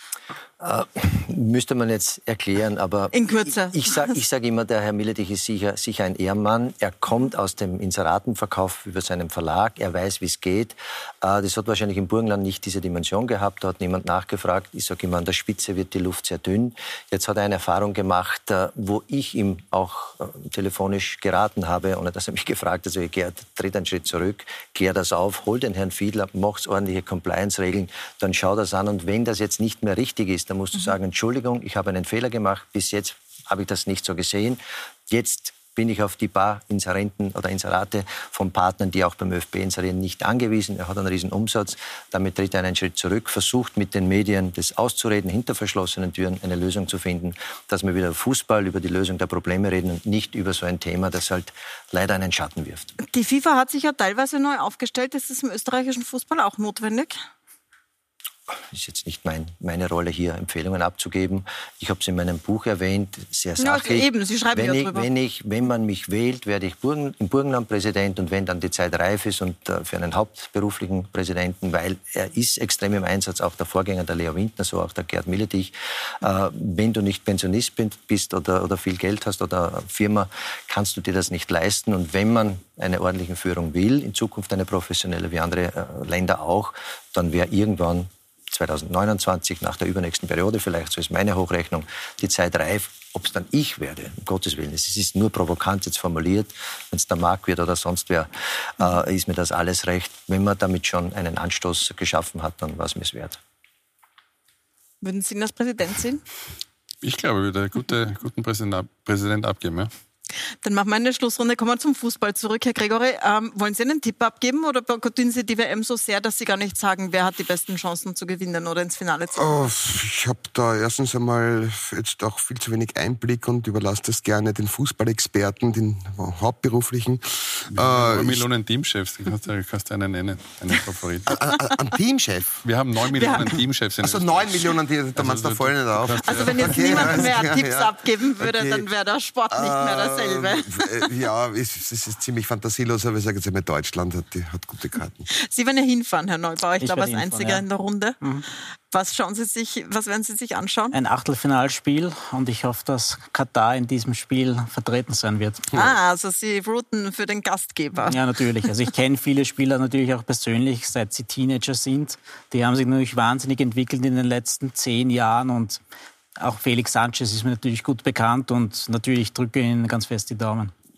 Äh, müsste man jetzt erklären, aber in Kürze. Ich, ich sage sag immer, der Herr Milletich ist sicher, sicher ein Ehrenmann. Er kommt aus dem Inseratenverkauf über seinen Verlag. Er weiß, wie es geht. Äh, das hat wahrscheinlich im Burgenland nicht diese Dimension gehabt. Da hat niemand nachgefragt. Ich sage immer, an der Spitze wird die Luft sehr dünn. Jetzt hat er eine Erfahrung gemacht, äh, wo ich ihm auch telefonisch geraten habe, ohne dass er mich gefragt hat. Also, Gerd, tritt einen Schritt zurück, klär das auf, hol den Herrn Fiedler, mach's ordentliche Compliance-Regeln, dann schau das an. Und wenn das jetzt nicht mehr richtig ist, dann musst du mhm. sagen, Entschuldigung, ich habe einen Fehler gemacht, bis jetzt habe ich das nicht so gesehen. Jetzt bin ich auf die paar Inserenten oder Inserate von Partnern, die auch beim ÖFB inserieren, nicht angewiesen. Er hat einen riesen Umsatz. Damit tritt er einen Schritt zurück, versucht mit den Medien das auszureden, hinter verschlossenen Türen eine Lösung zu finden, dass wir wieder Fußball über die Lösung der Probleme reden und nicht über so ein Thema, das halt leider einen Schatten wirft. Die FIFA hat sich ja teilweise neu aufgestellt. Ist das im österreichischen Fußball auch notwendig? Ist jetzt nicht mein, meine Rolle hier, Empfehlungen abzugeben. Ich habe es in meinem Buch erwähnt, sehr sachlich. Ja, eben, Sie schreiben wenn, ja ich, wenn, ich, wenn man mich wählt, werde ich Burgen, im Burgenland Präsident und wenn dann die Zeit reif ist und äh, für einen hauptberuflichen Präsidenten, weil er ist extrem im Einsatz, auch der Vorgänger der Leo Windner, so auch der Gerd Milletich. Äh, wenn du nicht Pensionist bist oder, oder viel Geld hast oder Firma, kannst du dir das nicht leisten. Und wenn man eine ordentliche Führung will, in Zukunft eine professionelle wie andere äh, Länder auch, dann wäre irgendwann 2029, nach der übernächsten Periode vielleicht, so ist meine Hochrechnung, die Zeit reif, ob es dann ich werde, um Gottes Willen. Es ist nur provokant jetzt formuliert. Wenn es der Markt wird oder sonst wer, äh, ist mir das alles recht. Wenn man damit schon einen Anstoß geschaffen hat, dann war es mir es wert. Würden Sie ihn als Präsident sehen? Ich glaube, ich würde einen gute, guten Präsident, Präsident abgeben. Ja. Dann machen wir eine Schlussrunde. Kommen wir zum Fußball zurück. Herr Gregory, ähm, wollen Sie einen Tipp abgeben oder boykottieren Sie die WM so sehr, dass Sie gar nicht sagen, wer hat die besten Chancen zu gewinnen oder ins Finale zu kommen? Oh, ich habe da erstens einmal jetzt auch viel zu wenig Einblick und überlasse das gerne den Fußballexperten, den hauptberuflichen. Wir haben äh, Millionen Teamchefs, die kannst du, kannst du einen nennen, einen Favorit. Ein Teamchef? Wir haben neun Millionen Teamchefs. Also neun Millionen, die, da machst du also, voll nicht auf. Also wenn jetzt okay, niemand mehr ja, Tipps ja, abgeben würde, okay. dann wäre der Sport nicht mehr das dasselbe. Äh, ja, es, es, ist ziemlich fantasielos, aber ich sage jetzt einmal, Deutschland hat, die, hat gute Karten. Sie werden ja hinfahren, Herr Neubauer, ich, ich glaube als Einziger ja. in der Runde. Mhm. Was, schauen Sie sich, was werden Sie sich anschauen? Ein Achtelfinalspiel und ich hoffe, dass Katar in diesem Spiel vertreten sein wird. Ah, also Sie routen für den Gastgeber. Ja, natürlich. Also ich kenne viele Spieler natürlich auch persönlich, seit sie Teenager sind. Die haben sich natürlich wahnsinnig entwickelt in den letzten zehn Jahren und auch Felix Sanchez ist mir natürlich gut bekannt und natürlich drücke Ihnen ganz fest die Daumen.